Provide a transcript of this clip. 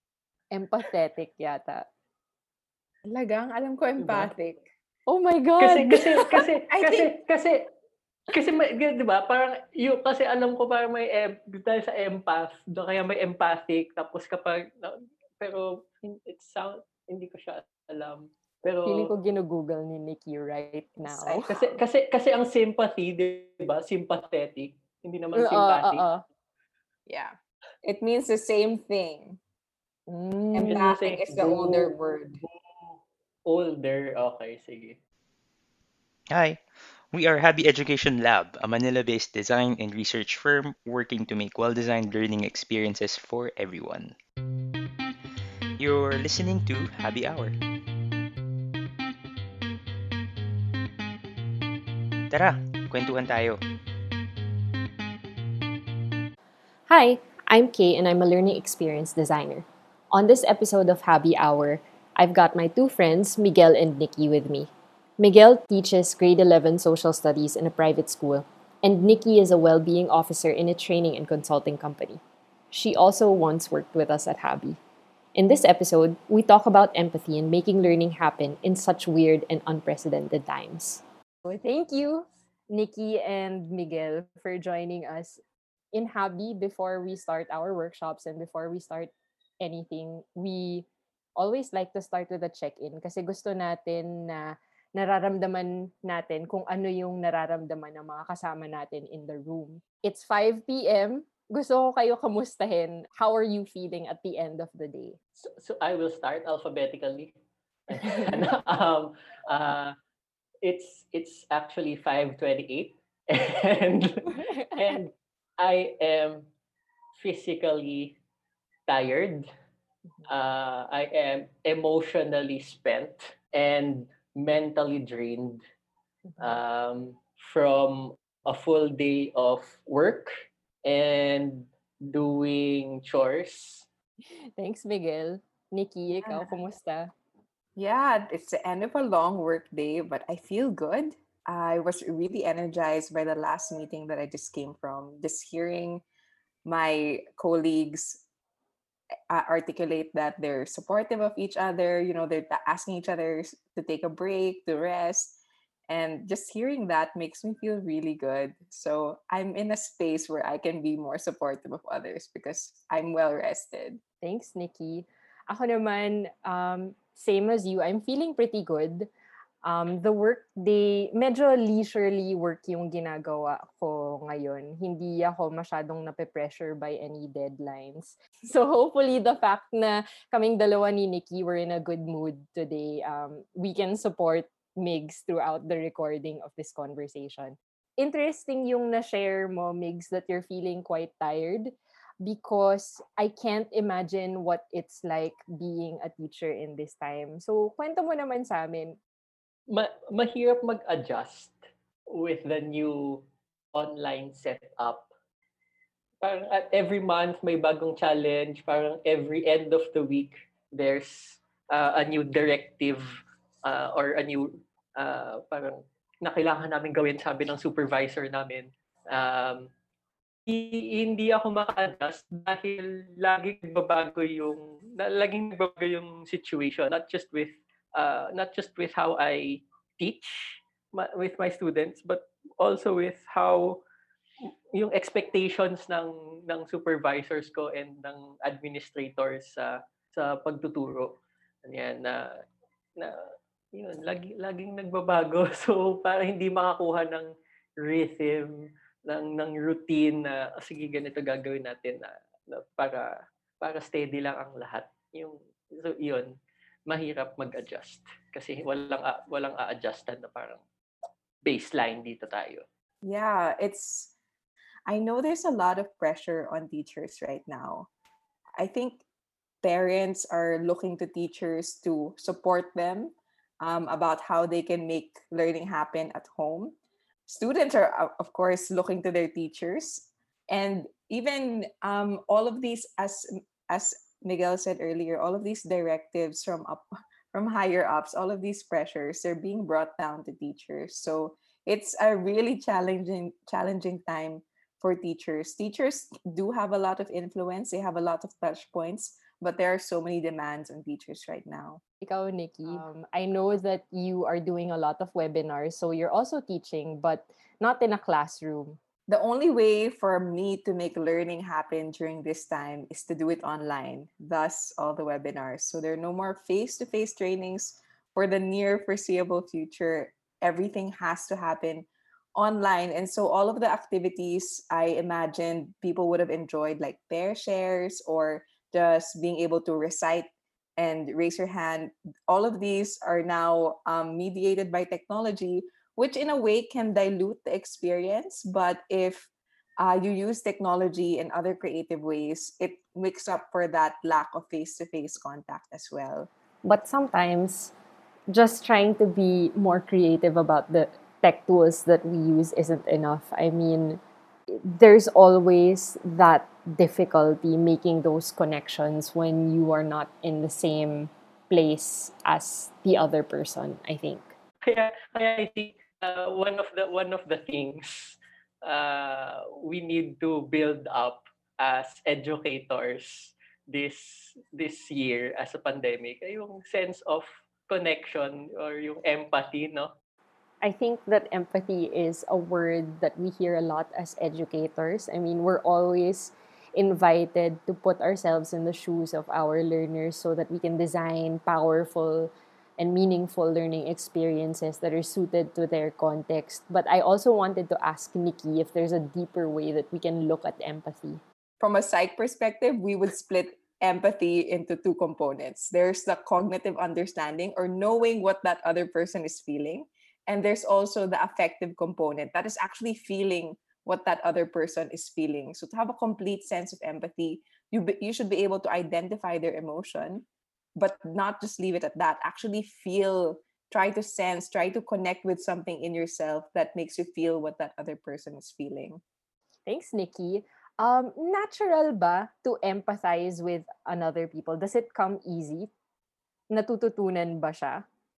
Empathetic yata. Talagang, alam ko empathic. Oh my God! Kasi, kasi, kasi, kasi, think- kasi, kasi, may, di ba, parang, yung, kasi alam ko parang may, em, dahil sa empath, doon kaya may empathic, tapos kapag, pero, it sound, hindi ko siya alam. Pero, Feeling ko ginugoogle ni Nikki right now. Kasi, kasi, kasi ang sympathy, di ba, sympathetic, hindi naman uh, uh, Oo, sympathic. oo. Uh, yeah. It means the same thing. Mm. It's the Empathic is the older Boo. word. Older, okay, sige. Hi, we are Happy Education Lab, a Manila-based design and research firm working to make well-designed learning experiences for everyone. You're listening to Happy Hour. Tara, kwentuhan tayo. Hi, I'm Kay and I'm a learning experience designer. On this episode of Happy Hour, I've got my two friends, Miguel and Nikki, with me. Miguel teaches grade 11 social studies in a private school, and Nikki is a well being officer in a training and consulting company. She also once worked with us at Happy. In this episode, we talk about empathy and making learning happen in such weird and unprecedented times. So thank you, Nikki and Miguel, for joining us in Habi before we start our workshops and before we start anything, we always like to start with a check-in kasi gusto natin na nararamdaman natin kung ano yung nararamdaman ng mga kasama natin in the room. It's 5 p.m. Gusto ko kayo kamustahin. How are you feeling at the end of the day? So, so I will start alphabetically. um, uh, it's it's actually 5:28 and and I am physically tired. Uh, I am emotionally spent and mentally drained um, from a full day of work and doing chores. Thanks, Miguel. Nikki, ikaw, kumusta? Yeah, it's the end of a long work day, but I feel good. I was really energized by the last meeting that I just came from. Just hearing my colleagues uh, articulate that they're supportive of each other, you know, they're asking each other to take a break, to rest. And just hearing that makes me feel really good. So I'm in a space where I can be more supportive of others because I'm well rested. Thanks, Nikki. Ako naman, um, same as you, I'm feeling pretty good. Um, the work day, medyo leisurely work yung ginagawa ko ngayon. Hindi ako masyadong nape-pressure by any deadlines. So hopefully the fact na kaming dalawa ni Nikki were in a good mood today, um, we can support Migs throughout the recording of this conversation. Interesting yung na-share mo, Migs, that you're feeling quite tired because I can't imagine what it's like being a teacher in this time. So, kwento mo naman sa amin. Ma- mahirap mag-adjust with the new online setup. Parang at every month may bagong challenge, parang every end of the week there's uh, a new directive uh, or a new uh, parang na kailangan namin gawin sabi ng supervisor namin. Um, hi- hindi ako maka-adjust dahil laging nagbabago yung laging nagbabago yung situation not just with uh, not just with how I teach ma- with my students, but also with how yung expectations ng ng supervisors ko and ng administrators sa sa pagtuturo. Yan na na yun, lagi laging nagbabago. So para hindi makakuha ng rhythm ng ng routine na "Ah, sige ganito gagawin natin na, na para para steady lang ang lahat. Yung so yun, mahirap mag-adjust kasi walang walang a-adjustan na parang baseline dito tayo. Yeah, it's I know there's a lot of pressure on teachers right now. I think parents are looking to teachers to support them um, about how they can make learning happen at home. Students are, of course, looking to their teachers, and even um, all of these, as as Miguel said earlier, all of these directives from up from higher ups, all of these pressures, they're being brought down to teachers. So it's a really challenging challenging time for teachers. Teachers do have a lot of influence, they have a lot of touch points, but there are so many demands on teachers right now. Ikaw, Nikki, um, I know that you are doing a lot of webinars, so you're also teaching, but not in a classroom. The only way for me to make learning happen during this time is to do it online, thus, all the webinars. So there are no more face to face trainings for the near foreseeable future. Everything has to happen online. And so all of the activities I imagined people would have enjoyed, like pair shares or just being able to recite and raise your hand, all of these are now um, mediated by technology which in a way can dilute the experience. But if uh, you use technology and other creative ways, it makes up for that lack of face to face contact as well. But sometimes just trying to be more creative about the tech tools that we use isn't enough. I mean, there's always that difficulty making those connections when you are not in the same place as the other person, I think. Kaya, kaya I think uh, one of the one of the things uh, we need to build up as educators this this year as a pandemic ay yung sense of connection or yung empathy no I think that empathy is a word that we hear a lot as educators. I mean, we're always invited to put ourselves in the shoes of our learners so that we can design powerful and meaningful learning experiences that are suited to their context. But I also wanted to ask Nikki if there's a deeper way that we can look at empathy. From a psych perspective, we would split empathy into two components. There's the cognitive understanding or knowing what that other person is feeling. And there's also the affective component that is actually feeling what that other person is feeling. So to have a complete sense of empathy, you be, you should be able to identify their emotion but not just leave it at that. Actually feel try to sense try to connect with something in yourself that makes you feel what that other person is feeling. Thanks nikki. Um natural ba to empathize with another people? Does it come easy? Natututunan ba siya?